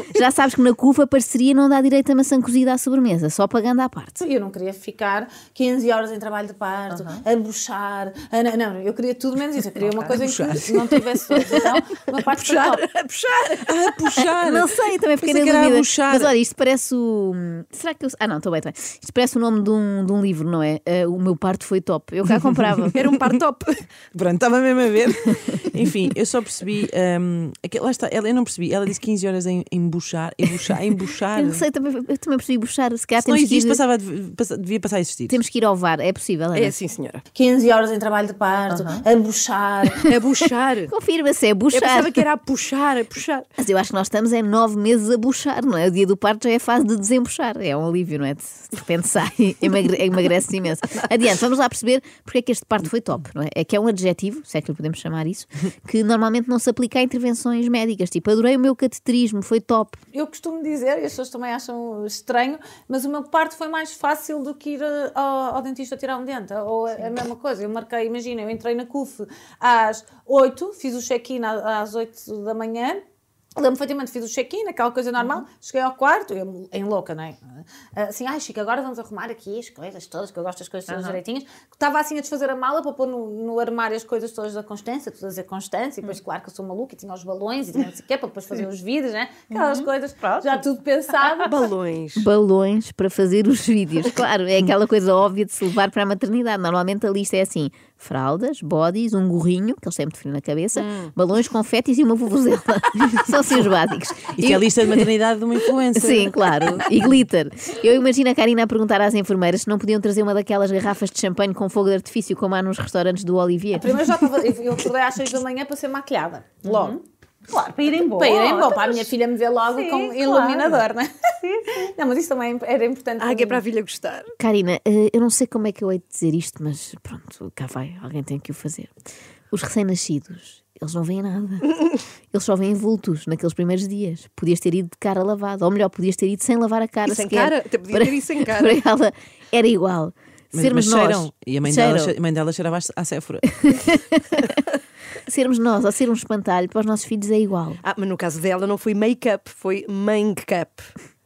já sabes que na CUF a parceria não dá direito a maçã cozida à sobremesa, só pagando à parte. Eu não queria ficar 15 horas em trabalho de parto, a buchar. a- não, não, eu queria tudo menos isso. Eu queria uma coisa em que não tivesse dores. Então, uma parte foi top. A puxar. ah, puxar! Não sei, também fiquei Pensei na que era a dúvida. buchar. Mas olha, isto parece o. Será que eu. Ah, não, estou bem, estou bem. Isto parece o nome de um, de um livro, não é? Ah, o meu parto foi top. Eu cá comprava. Era um par top. Pronto, estava mesmo a ver. Enfim, eu só percebi. hum, aqui- lá está, ela, eu não percebi. Ela disse 15 horas em embuchar. Embuchar. embuchar. Eu não sei, também, eu também percebi buchar. Se calhar Se não temos que, existe, ir, passava, devia passar a existir. temos que ir ao VAR. É possível, Ana? É sim, senhora. 15 horas em trabalho de parto, a buchar. A buchar. Confirma-se, é Eu buchar. pensava que era a puxar, a puxar. Mas eu acho que nós estamos em nove meses a buchar, não é? O dia do parto já é a fase de desembuchar. É um alívio, não é? De repente sai, emagre- emagrece imenso. Adiante, vamos lá perceber porque é que este parto foi top, não é? É que é um adjetivo, se é que lhe podemos chamar isso, que normalmente não se aplica a intervenções médicas. Tipo, adorei o meu cateterismo, foi top. Eu costumo dizer, e as pessoas também acham estranho, mas o meu parto foi mais fácil do que ir eh, ao, ao dentista tirar um dente. Ou a, a mesma coisa. Eu marquei, imagina, eu entrei na CUF às 8, fiz o check-in às 8 da manhã. Lembro perfeitamente, fiz o check-in, aquela coisa normal, cheguei ao quarto, eu, em louca, não é? Assim, ai Chico, agora vamos arrumar aqui as coisas todas, que eu gosto das coisas todas direitinhas. Estava assim a desfazer a mala para pôr no, no armário as coisas todas da Constância, tudo a dizer Constância, e depois, claro que eu sou maluca, e tinha os balões, e tinha não sei o quê, para depois fazer os vídeos, né? Aquelas coisas, já tudo pensado. Balões. Balões para fazer os vídeos. Claro, é aquela coisa óbvia de se levar para a maternidade. Normalmente a lista é assim: fraldas, bodies, um gorrinho, que eles têm muito frio na cabeça, balões, confetes e uma vuvuzela. São assim os básicos. Isto é a lista de maternidade de uma influencer. Sim, claro. E glitter. Eu imagino a Karina a perguntar às enfermeiras se não podiam trazer uma daquelas garrafas de champanhe com fogo de artifício como há nos restaurantes do Olivier. Primeiro já estava, eu acordei às 6 da manhã para ser maquilhada, logo. Claro, para irem embora. Para irem bom, para a minha filha me ver logo Sim, com claro. iluminador, não é? Não, mas isso também era importante. Ah, que é para a filha gostar. Karina, eh, eu não sei como é que eu hei de dizer isto, mas pronto, cá vai, alguém tem que o fazer. Os recém-nascidos, eles não veem nada. Eles só veem vultos naqueles primeiros dias. Podias ter ido de cara lavada, ou melhor, podias ter ido sem lavar a cara E sem sequer. cara? Podia ter ido sem cara. Para ela era igual. Mas, sermos mas nós. cheiram. E a mãe, dela, cheiram. che- a mãe dela cheirava à Séfora. Sermos nós ou ser um espantalho para os nossos filhos é igual. Ah, mas no caso dela não foi make-up, foi make-up.